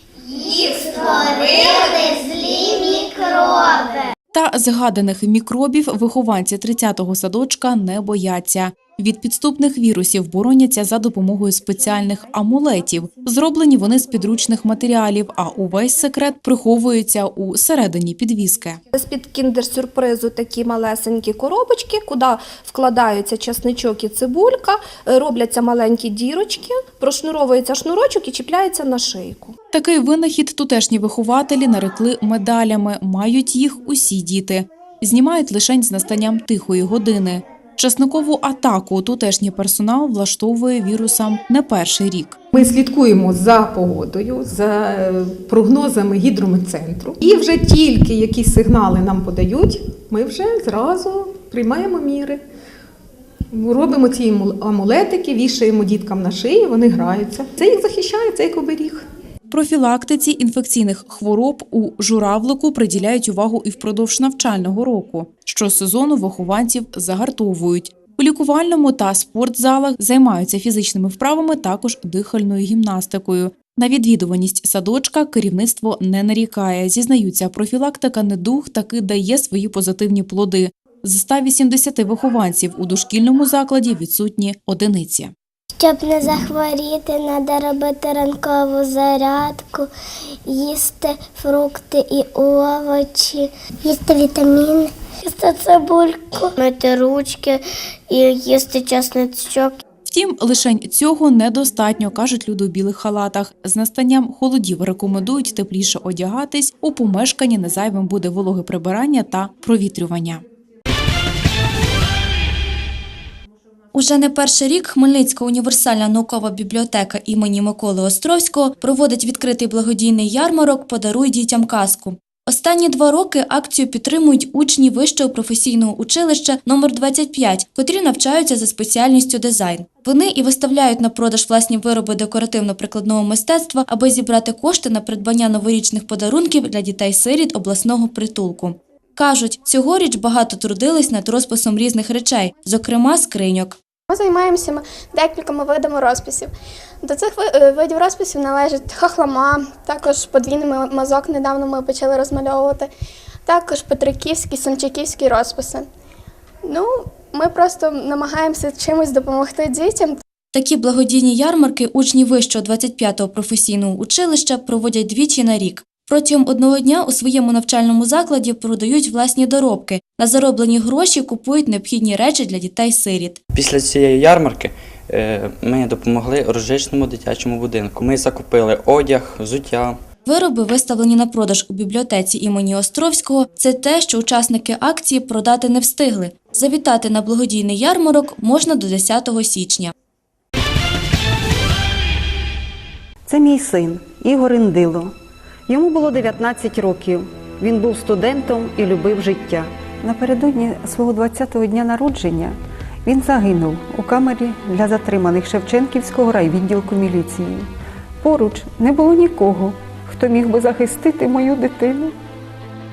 Та згаданих мікробів вихованці 30-го садочка не бояться. Від підступних вірусів бороняться за допомогою спеціальних амулетів. Зроблені вони з підручних матеріалів, а увесь секрет приховується у середині підвіски. З-під кіндер-сюрпризу такі малесенькі коробочки, куди вкладаються часничок і цибулька, е, робляться маленькі дірочки, прошнуровується шнурочок і чіпляється на шийку. Такий винахід тутешні вихователі нарекли медалями. Мають їх усі діти. Знімають лишень з настанням тихої години. Часникову атаку тутешній персонал влаштовує вірусам не перший рік. Ми слідкуємо за погодою, за е, прогнозами гідрометцентру. І вже тільки якісь сигнали нам подають, ми вже зразу приймаємо міри. Робимо ці аму- амулетики, вішаємо діткам на шиї, вони граються. Це їх захищає, це як оберіг. Профілактиці інфекційних хвороб у журавлику приділяють увагу і впродовж навчального року. Щосезону вихованців загартовують. У лікувальному та спортзалах займаються фізичними вправами, також дихальною гімнастикою. На відвідуваність садочка керівництво не нарікає. Зізнаються, профілактика недуг таки дає свої позитивні плоди. З 180 вихованців у дошкільному закладі відсутні одиниці. Щоб не захворіти, треба робити ранкову зарядку, їсти фрукти і овочі, їсти вітаміни, їсти цибульку, мити ручки і їсти чесничок. Втім, лишень цього недостатньо, кажуть люди у білих халатах. З настанням холодів рекомендують тепліше одягатись. У помешканні незайвим буде вологе прибирання та провітрювання. Уже не перший рік Хмельницька універсальна наукова бібліотека імені Миколи Островського проводить відкритий благодійний ярмарок Подаруй дітям казку. Останні два роки акцію підтримують учні вищого професійного училища номер 25, котрі навчаються за спеціальністю дизайн. Вони і виставляють на продаж власні вироби декоративно-прикладного мистецтва, аби зібрати кошти на придбання новорічних подарунків для дітей-сиріт обласного притулку. Кажуть, цьогоріч багато трудились над розписом різних речей, зокрема скриньок. Ми займаємося декількома видами розписів. До цих е, видів розписів належить хохлома, також подвійний мазок недавно ми почали розмальовувати, також петриківський, сончаківський розписи. Ну, ми просто намагаємося чимось допомогти дітям. Такі благодійні ярмарки учні вищого 25-го професійного училища проводять двічі на рік. Протягом одного дня у своєму навчальному закладі продають власні доробки. На зароблені гроші купують необхідні речі для дітей-сиріт. Після цієї ярмарки е, ми допомогли Рожичному дитячому будинку. Ми закупили одяг, взуття. Вироби, виставлені на продаж у бібліотеці імені Островського, це те, що учасники акції продати не встигли. Завітати на благодійний ярмарок можна до 10 січня. Це мій син Ігор Індило. Йому було 19 років. Він був студентом і любив життя. Напередодні свого 20-го дня народження він загинув у камері для затриманих Шевченківського райвідділку міліції. Поруч не було нікого, хто міг би захистити мою дитину.